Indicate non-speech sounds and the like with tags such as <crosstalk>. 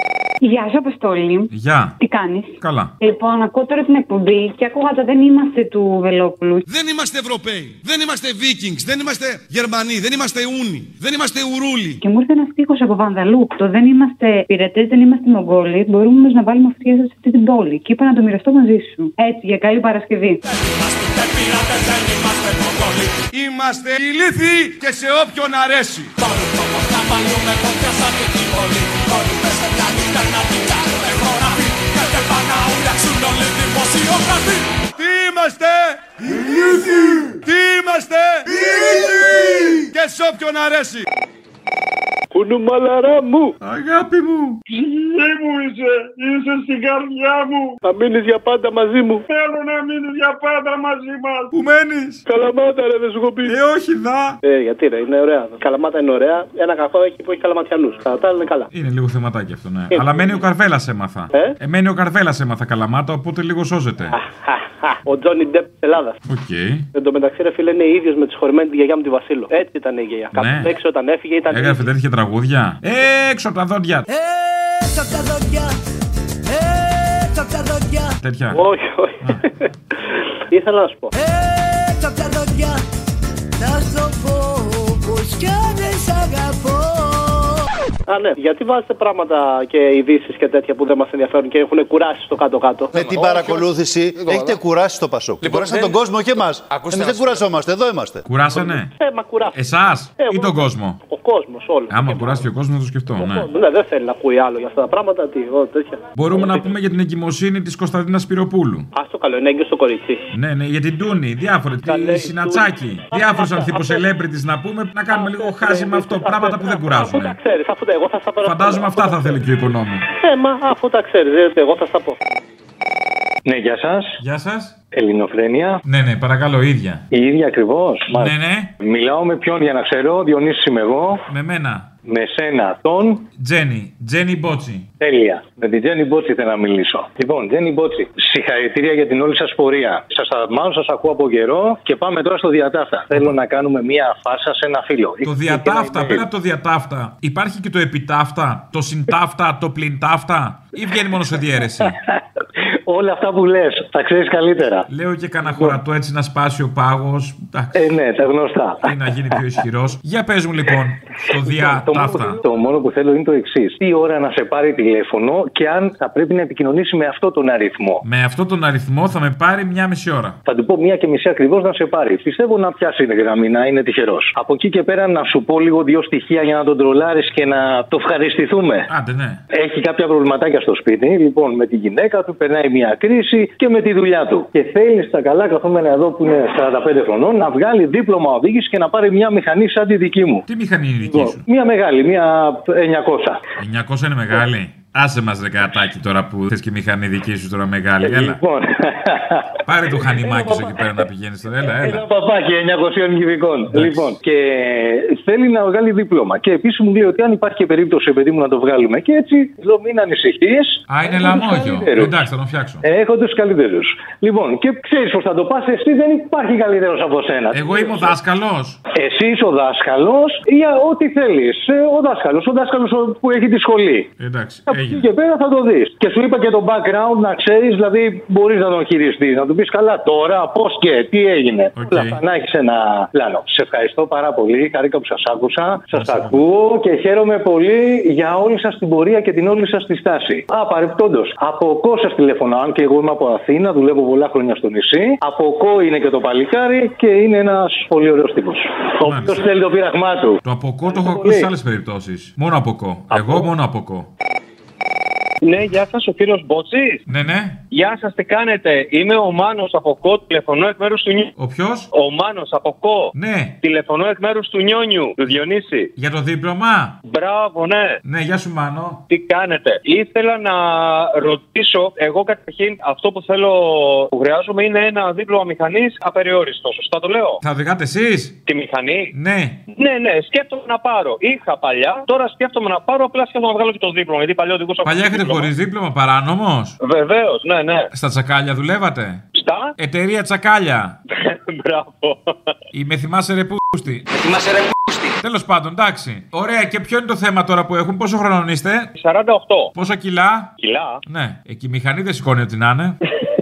Γεια σου, Αποστόλη. Γεια. Τι κάνει. Καλά. Λοιπόν, ακούω τώρα την εκπομπή και ακούγα τα δεν είμαστε του Βελόπουλου. Δεν είμαστε Ευρωπαίοι. Δεν είμαστε Βίκινγκς. Δεν είμαστε Γερμανοί. Δεν είμαστε Ούνοι. Δεν είμαστε Ουρούλοι. Και μου ήρθε ένα στίχο από Βανδαλού. Το δεν είμαστε πειρατέ, δεν είμαστε Μογγόλοι. Μπορούμε όμως να βάλουμε αυτιά σε αυτή την πόλη. Και είπα να το μοιραστώ μαζί σου. Έτσι, για καλή Παρασκευή. Είμαστε ηλίθιοι και σε όποιον αρέσει. Τι είμαστε! Ηλίθιοι! Τι είμαστε! Ηλίθιοι! Και σε όποιον αρέσει. Πούνου μαλαρά μου, Αγάπη μου. Ψυχή μου είσαι, είσαι στην καρδιά μου. να μείνει για πάντα μαζί μου. Θέλω να μείνει για πάντα μαζί μα. Πού μένεις. Καλαμάτα, ρε, δεν σου έχω πει. Ε, όχι δα. Ε, γιατί ρε, είναι ωραία. Καλαμάτα είναι ωραία. Ένα κακό έχει που έχει καλαματιανού. Κατά τα άλλα είναι καλά. Είναι λίγο θεματάκι αυτό, ναι. Αλλά μένει ο Καρβέλα έμαθα. Ε? μένει ο Καρβέλα έμαθα καλαμάτα, οπότε λίγο σώζεται. Χαχα, Ο Τζόνι Ντεπ τη Ελλάδα. Οκ. Εν τω μεταξύ, ρε φίλε, είναι ίδιο με τη σχορημένη τη γιαγιά μου τη Βασίλο. Έτσι ήταν η γιαγιά. Ναι. Κάπου έξω όταν έφυγε ήταν. Έγραφε τέτοια τραγούδια. Ε, έξω από τα δόντια. Έξω απ' τα δόντια, έξω απ' τα δόντια, Τέτοια. Όχι, όχι. <laughs> Ήθελα να σου πω. έξω απ' τα δόντια. Να σου πω πως κι αν δεν σ' αγαπώ. Α, ναι. Γιατί βάζετε πράγματα και ειδήσει και τέτοια που δεν μα ενδιαφέρουν και έχουν κουράσει στο κάτω-κάτω. Με την παρακολούθηση έχετε κουράσει το Πασόκ. Λοιπόν, κουράσατε τον κόσμο και εμά. Εμεί δεν κουραζόμαστε, εδώ είμαστε. Κουράσανε. Ε, μα κουράσει. Εσά ή εγώ- τον κόσμο. Ο κόσμο όλο. Άμα κουράσει ο κόσμο, θα το σκεφτώ. Ναι. Ναι, δεν θέλει να ακούει άλλο για αυτά τα πράγματα. Τι, ό, τέτοια. Μπορούμε να πούμε για την εγκυμοσύνη τη Κωνσταντίνα Σπυροπούλου. Α το καλό, είναι έγκυο στο κοριτσί. Ναι, ναι, για την Τούνη, διάφορε. Τη Καλέ, Σινατσάκη. Τούνη. Διάφορου ανθιποσελέμπριτη να πούμε, να κάνουμε λίγο χάζι με αυτό. Πράγματα που δεν κουράζουν. Αφού τα ξέρει, αφού τα εγώ θα στα πω. Φαντάζομαι αυτά θα θέλει και ο οικονόμου. Ε, μα αφού τα ξέρει, εγώ θα στα πω. Ναι, γεια σα. Γεια σα. Ελληνοφρένεια. Ναι, ναι, παρακαλώ, ίδια. Η ίδια ακριβώ. Ναι, ναι, Μιλάω με ποιον για να ξέρω. Διονύση είμαι εγώ. με μένα. Με σένα, τον. Τζένι, Τζένι Μπότσι. Τέλεια. Με την Τζένι Μπότση θέλω να μιλήσω. Λοιπόν, Τζένι Μπότση, συγχαρητήρια για την όλη σα πορεία. Σα θαυμάζω, σα ακούω από καιρό και πάμε τώρα στο διατάφτα. Θέλω να κάνουμε μία φάσα σε ένα φίλο. Το διατάφτα, πέρα από το διατάφτα, υπάρχει και το επιτάφτα, το συντάφτα, το πλυντάφτα, ή βγαίνει μόνο σε <laughs> διαίρεση. Όλα αυτά που λε, τα ξέρει καλύτερα. Λέω και κανένα χωρατό έτσι να σπάσει ο πάγο. Ε, ναι, τα γνωστά. Ή να γίνει πιο ισχυρό. Για πε μου λοιπόν, Το το μόνο, που διατάφτα. θέλω- το μόνο που θέλω είναι το εξή. Τι ώρα να σε πάρει τηλέφωνο και αν θα πρέπει να επικοινωνήσει με αυτό τον αριθμό. Με αυτόν τον αριθμό θα με πάρει μια μισή ώρα. Θα του πω μία και μισή ακριβώ να σε πάρει. Πιστεύω να πιάσει την γραμμή, να είναι τυχερό. Από εκεί και πέρα να σου πω λίγο δύο στοιχεία για να τον τρολάρει και να το ευχαριστηθούμε. Άντε, ναι. Έχει κάποια προβληματάκια στο σπίτι, λοιπόν, με τη γυναίκα του περνάει μια κρίση και με τη δουλειά του. Και θέλει στα καλά, καθόμενα εδώ που είναι 45 χρονών, να βγάλει δίπλωμα οδήγηση και να πάρει μια μηχανή σαν τη δική μου. Τι μηχανή είναι η δική σου. Μια μεγάλη, μια 900. 900 είναι μεγάλη. Άσε μας ρε κατάκι τώρα που θες και μηχανή δική σου τώρα μεγάλη. Έλα. Λοιπόν. Ε, Πάρε <laughs> το χανιμάκι σου εκεί πέρα να πηγαίνεις τώρα. Έλα, Ένα έλα. παπάκι 900 κυβικών. Λοιπόν, και θέλει να βγάλει δίπλωμα. Και επίση μου λέει ότι αν υπάρχει και περίπτωση, παιδί μου, να το βγάλουμε. Και έτσι, λέω, μην ανησυχεί. Α, είναι λαμόγιο. Εντάξει, θα τον φτιάξω. Έχω του καλύτερου. ε, Λοιπόν, και ξέρει πώ θα το πα, εσύ δεν υπάρχει καλύτερο από σένα. Εγώ είμαι ο δάσκαλος. Εσύ είσαι ο δάσκαλο για ό,τι θέλει. Ο δάσκαλο, ο δάσκαλο που έχει τη σχολή. Εντάξει, Από εκεί έγινε. και πέρα θα το δει. Και σου είπα και το background να ξέρει, δηλαδή μπορεί να τον χειριστεί. Να του πει καλά τώρα, πώ και τι έγινε. Οκ. Όλα αυτά να έχει ένα πλάνο. Σε ευχαριστώ πάρα πολύ. Χάρηκα που σα άκουσα. Ευχαριστώ. Σα ακούω και χαίρομαι πολύ για όλη σα την πορεία και την όλη σα τη στάση. Α, παρεπτόντω, από κό σα τηλεφωνώ. Αν και εγώ είμαι από Αθήνα, δουλεύω πολλά χρόνια στο νησί. Από κό είναι και το παλικάρι και είναι ένα πολύ ωραίο τύπο. Ο οποίο Μάλιστα. θέλει το πείραγμά του. Το αποκό το έχω Πολύ. ακούσει σε άλλες περιπτώσεις. Μόνο αποκό. Εγώ μόνο αποκό. Ναι, γεια σα, ο κύριο Μπότση. Ναι, ναι. Γεια σα, τι κάνετε. Είμαι ο Μάνο από Κο, τηλεφωνώ εκ μέρου του Νιόνιου. Ο ποιος. Ο Μάνο από Κο, Ναι. τηλεφωνώ εκ μέρου του Νιόνιου, του Διονύση. Για το δίπλωμα. Μπράβο, ναι. Ναι, γεια σου Μάνο. Τι κάνετε. Ήθελα να ρωτήσω, εγώ καταρχήν αυτό που θέλω, που χρειάζομαι είναι ένα δίπλωμα μηχανή απεριόριστο. Σωστά το λέω. Θα οδηγάτε εσείς. Τη μηχανή. Ναι. Ναι, ναι, σκέφτομαι να πάρω. Είχα παλιά, τώρα σκέφτομαι να πάρω, απλά σκέφτομαι να βγάλω και το δίπλωμα. Γιατί παλιό οδηγούσα. Παλιά έχετε χωρίς δίπλωμα παράνομος. Βεβαίω, ναι, ναι. Στα τσακάλια δουλεύατε. σωστά. Εταιρεία <laughs> Τσακάλια. Μπράβο. Η με θυμάσαι ρε πούστη. Θυμάσαι ρε πούστη. Τέλο πάντων, εντάξει. Ωραία, και ποιο είναι το θέμα τώρα που έχουν, πόσο χρονών είστε. 48. Πόσα κιλά. Κιλά. Ναι, εκεί η μηχανή δεν σηκώνει ότι να είναι.